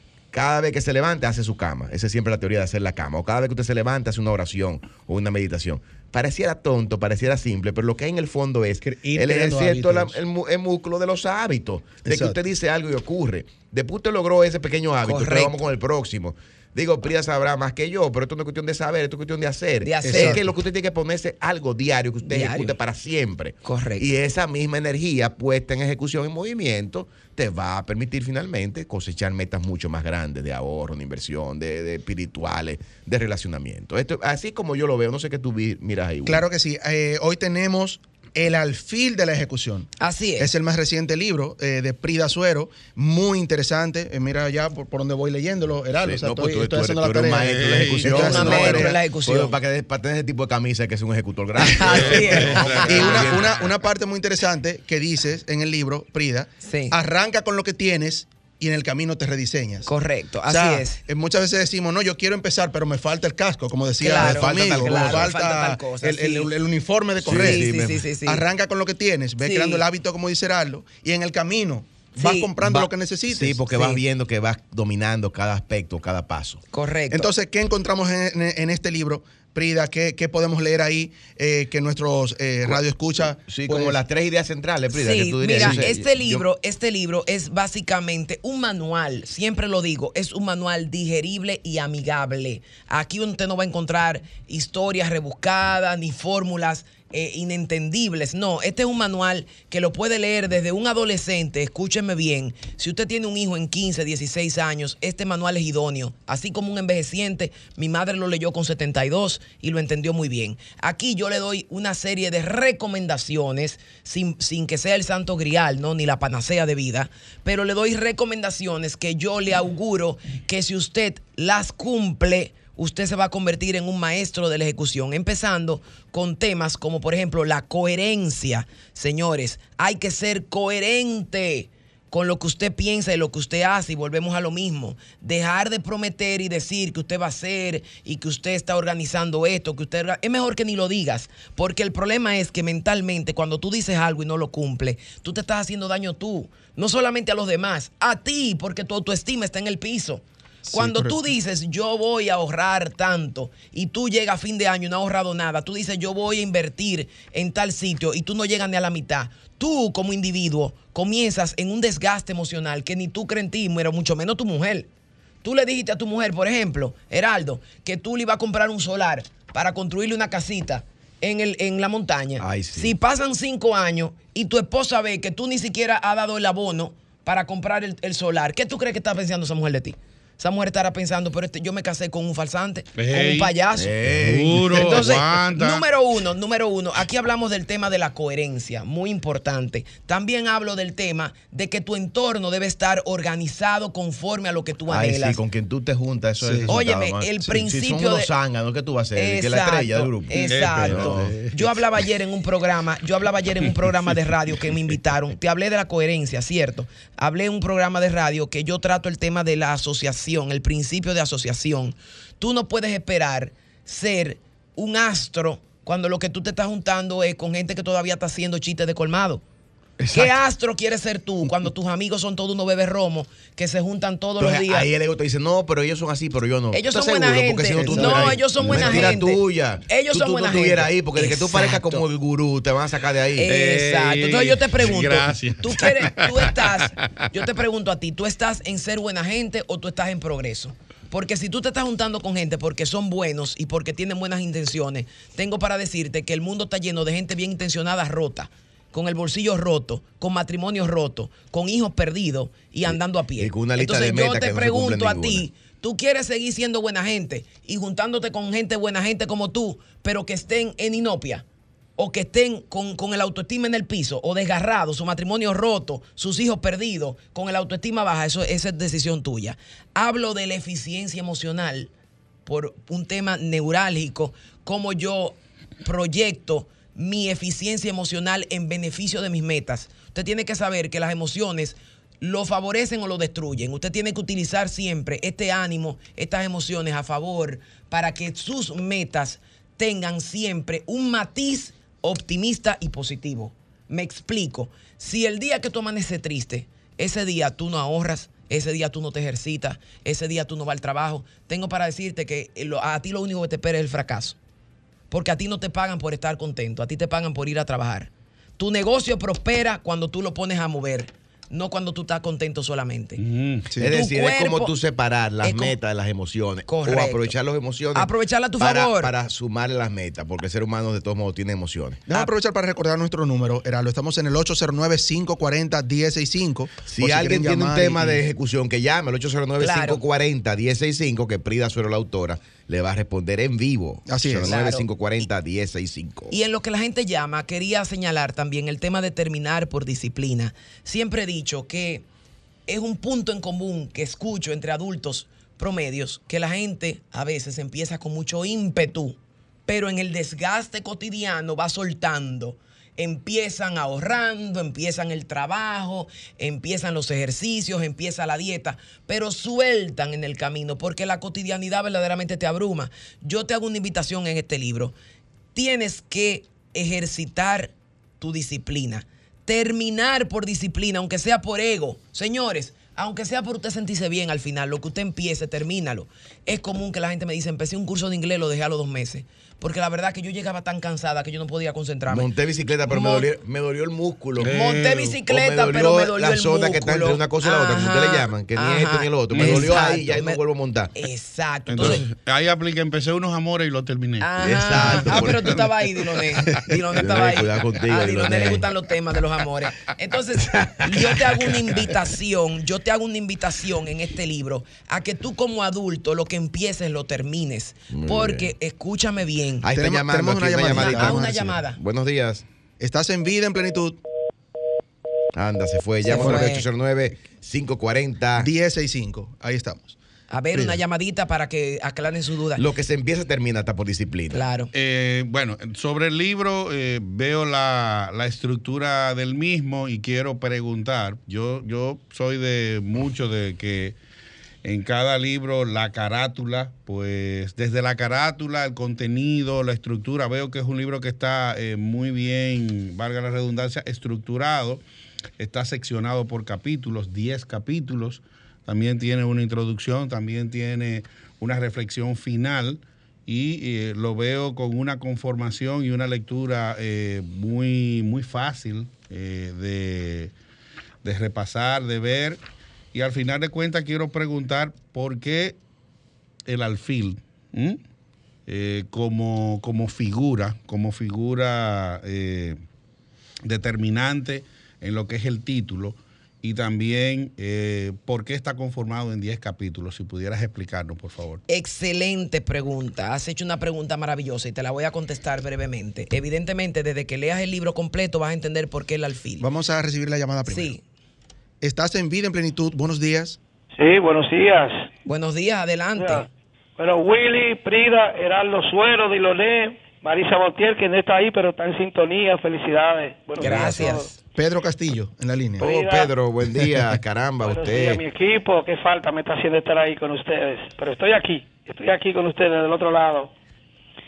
cada vez que se levanta hace su cama. Esa es siempre la teoría de hacer la cama. O cada vez que usted se levanta hace una oración o una meditación. Pareciera tonto, pareciera simple, pero lo que hay en el fondo es el ejercicio, la- el, músculo de los hábitos. De que usted dice algo y ocurre. Después usted logró ese pequeño hábito, Correcto. vamos con el próximo. Digo, Prida sabrá más que yo, pero esto no es cuestión de saber, esto es cuestión de hacer. De hacer. Es que lo que usted tiene que ponerse algo diario que usted Diario. ejecute para siempre. Correcto. Y esa misma energía puesta en ejecución, en movimiento, te va a permitir finalmente cosechar metas mucho más grandes de ahorro, de inversión, de, de espirituales, de relacionamiento. Esto, así como yo lo veo, no sé qué tú miras ahí. Claro que sí. Eh, hoy tenemos El alfil de la ejecución. Así es. Es el más reciente libro eh, de Prida Suero, muy interesante. Eh, mira ya por, por donde voy leyéndolo, Heraldo. Sí, o sea, no, pues estoy, tú- estoy tú haciendo eres- la tú eres un tarea. maestro de la ejecución. Estoy haciendo la maestro tarea. de la ejecución. Bueno, para, que, para tener ese tipo de camisa que ser un ejecutor grande. Así es. Y una, una- una parte muy interesante que dices en el libro, Prida, Sí. arranca con lo que tienes y en el camino te rediseñas. Correcto, O así sea, es. eh, Muchas veces decimos, no, yo quiero empezar, pero me falta el casco, como decía Claro, tu falta amigo, tal me falta, falta tal cosa, el, el- sí. el uniforme de correr. Sí, sí, sí, sí, sí. Arranca con lo que tienes, ve Sí. creando el hábito, como dice Heraldo, y en el camino vas Sí. comprando Va- lo que necesites. Sí, porque Sí. vas viendo que vas dominando cada aspecto, cada paso. Correcto. Entonces, ¿qué encontramos en, en- en este libro, Prida? ¿Qué, qué podemos leer ahí eh, que nuestros eh, radio escucha? Sí, pues, como las tres ideas centrales, Frida, Sí, que tú dirías. mira, este yo- libro, este libro es básicamente un manual, siempre lo digo, es un manual digerible y amigable. Aquí usted no va a encontrar historias rebuscadas ni fórmulas eh, inentendibles. No, este es un manual que lo puede leer desde un adolescente, escúcheme bien. Si usted tiene un hijo en 15, 16 años, este manual es idóneo. Así como un envejeciente, mi madre lo leyó con 72 y lo entendió muy bien. Aquí yo le doy una serie de recomendaciones, sin, sin que sea el santo grial, ¿no? ni la panacea de vida, pero le doy recomendaciones que yo le auguro que si usted las cumple, usted se va a convertir en un maestro de la ejecución, empezando con temas como por ejemplo la coherencia. Señores, hay que ser coherente con lo que usted piensa y lo que usted hace y volvemos a lo mismo. Dejar de prometer y decir que usted va a hacer y que usted está organizando esto, que usted es mejor que ni lo digas, porque el problema es que mentalmente cuando tú dices algo y no lo cumple, tú te estás haciendo daño tú, no solamente a los demás, a ti, porque tu autoestima está en el piso. Cuando tú dices, yo voy a ahorrar tanto y tú llegas a fin de año y no has ahorrado nada, tú dices, yo voy a invertir en tal sitio y tú no llegas ni a la mitad, tú como individuo comienzas en un desgaste emocional que ni tú crees en ti, pero mucho menos tu mujer. Tú le dijiste a tu mujer, por ejemplo, Heraldo, que tú le ibas a comprar un solar para construirle una casita en, el, en la montaña. Ay, sí. Si pasan cinco años y tu esposa ve que tú ni siquiera has dado el abono para comprar el, el solar, ¿qué tú crees que está pensando esa mujer de ti? Esa mujer estará pensando, pero este, yo me casé con un farsante, con un payaso. ey. Seguro, Entonces, aguanta. número uno, número uno, aquí hablamos del tema de la coherencia, muy importante. También hablo del tema de que tu entorno debe estar organizado conforme a lo que tú Ay, anhelas. sí, con quien tú te juntas, eso es el Óyeme, el Sí, principio Si son de- unos zánganos, ¿qué tú vas a hacer? Que la estrella del grupo. Exacto. Yo hablaba ayer en un programa, yo hablaba ayer en un programa de radio que me invitaron. Te hablé de la coherencia, ¿cierto? Hablé en un programa de radio que yo trato el tema de la asociación, el principio de asociación. Tú no puedes esperar ser un astro cuando lo que tú te estás juntando es con gente que todavía está haciendo chistes de colmado. ¿Qué astro quieres ser tú cuando tus amigos son todos unos bebés romos que se juntan todos los Entonces, días? ahí el ego te dice, no, pero ellos son así, pero yo no. Ellos ¿Tú son buena seguro? Gente. si no, tú No, ellos son buena Mentira gente. tuya. Ellos tú, son tú buena no estuvieras gente. ahí, porque de que tú parezcas Exacto. como el gurú, te van a sacar de ahí. Exacto. Entonces yo te pregunto, gracias. tú quieres, tú estás, yo te pregunto a ti, ¿tú estás en ser buena gente o tú estás en progreso? Porque si tú te estás juntando con gente porque son buenos y porque tienen buenas intenciones, tengo para decirte que el mundo está lleno de gente bien intencionada rota, con el bolsillo roto, con matrimonios rotos, con hijos perdidos y andando a pie. y con una lista Entonces de yo te que no se pregunto a ninguna. ti, tú quieres seguir siendo buena gente y juntándote con gente buena gente como tú, pero que estén en inopia o que estén con, con el autoestima en el piso o desgarrados, su matrimonio roto, sus hijos perdidos, con el autoestima baja, eso esa es decisión tuya. Hablo de la eficiencia emocional por un tema neurálgico, como yo proyecto mi eficiencia emocional en beneficio de mis metas. Usted tiene que saber que las emociones lo favorecen o lo destruyen. Usted tiene que utilizar siempre este ánimo, estas emociones a favor para que sus metas tengan siempre un matiz optimista y positivo. Me explico. Si el día que tú amaneces triste, ese día tú no ahorras, ese día tú no te ejercitas, ese día tú no vas al trabajo, tengo para decirte que a ti lo único que te espera es el fracaso. Porque a ti no te pagan por estar contento, a ti te pagan por ir a trabajar. Tu negocio prospera cuando tú lo pones a mover, no cuando tú estás contento solamente. Es decir, es como tú separar las metas de las emociones. Correcto. O aprovechar las emociones. Aprovecharla a tu para, favor. Para sumarle las metas, porque el ser humano de todos modos tiene emociones. Déjame aprovechar para recordar nuestro número, Heraldo. Estamos en el 809-540-1065. Si alguien tiene un y- tema de ejecución, que llame al 809-540-1065, que Prida Suero, la autora, le va a responder en vivo. Así es. 809-540-1065. Y en lo que la gente llama, quería señalar también el tema de terminar por disciplina. Siempre he dicho que es un punto en común que escucho entre adultos promedios, que la gente a veces empieza con mucho ímpetu, pero en el desgaste cotidiano va soltando. Empiezan ahorrando, empiezan el trabajo, empiezan los ejercicios, empieza la dieta, pero sueltan en el camino porque la cotidianidad verdaderamente te abruma. Yo te hago una invitación en este libro tienes que ejercitar tu disciplina. Terminar por disciplina, aunque sea por ego. Señores, aunque sea por usted sentirse bien al final, lo que usted empiece, termínalo. Es común que la gente me dice, empecé un curso de inglés, lo dejé a los dos meses. Porque la verdad que yo llegaba tan cansada que yo no podía concentrarme. Monté bicicleta, pero me, dolió, me dolió el músculo. Monté bicicleta, me pero me dolió la el zona que está entre músculo. una cosa y la otra, que ustedes le llaman, que ni ajá. esto ni lo otro. Me dolió ahí y ya Exacto, no me- vuelvo a montar. Exacto. Entonces, Entonces, ahí apliqué, empecé unos amores y lo terminé. Ajá. Exacto, Ah, pero tú estabas ahí, Diloné. Diloné estaba ahí. cuidado contigo, a Diloné le gustan los temas de los amores. Entonces, yo te hago una invitación, yo te hago una invitación en este libro a que tú como adulto lo que empieces lo termines. Muy porque, escúchame bien. Ahí está Tenemos- llamando tenemos aquí una llamadita. llamadita. Ah, una llamada. Buenos días. Estás en vida en plenitud. Anda, se fue. Llama al fue. 809-540. 1065. Ahí estamos. A ver, Frida. una llamadita para que aclaren su duda. Lo que se empieza termina hasta por disciplina. Claro. Eh, bueno, sobre el libro eh, veo la, la estructura del mismo y quiero preguntar. Yo, yo soy de mucho de que en cada libro la carátula, pues desde la carátula, el contenido, la estructura, veo que es un libro que está eh, muy bien, valga la redundancia, estructurado, está seccionado por capítulos, 10 capítulos, también tiene una introducción, también tiene una reflexión final. Y eh, lo veo con una conformación y una lectura eh, muy, muy fácil de, de repasar, de ver. Y al final de cuentas quiero preguntar por qué el alfil. Eh, como, como figura, como figura eh, determinante en lo que es el título, y también eh, por qué está conformado en 10 capítulos, si pudieras explicarnos, por favor. Excelente pregunta. Has hecho una pregunta maravillosa y te la voy a contestar brevemente. Evidentemente, desde que leas el libro completo vas a entender por qué el alfil. Vamos a recibir la llamada primero. Sí. Estás en vida en plenitud. Buenos días. Sí, buenos días. Buenos días, adelante. Bueno, Willy, Prida, Heraldo Suero, Diloné, Marisa Botier, que no está ahí, pero está en sintonía. Felicidades. Buenos días. Gracias. Pedro Castillo, en la línea. Oh. Pedro, buen día. Caramba, Buenos días, usted. mi equipo. Qué falta me está haciendo estar ahí con ustedes. Pero estoy aquí. Estoy aquí con ustedes del otro lado.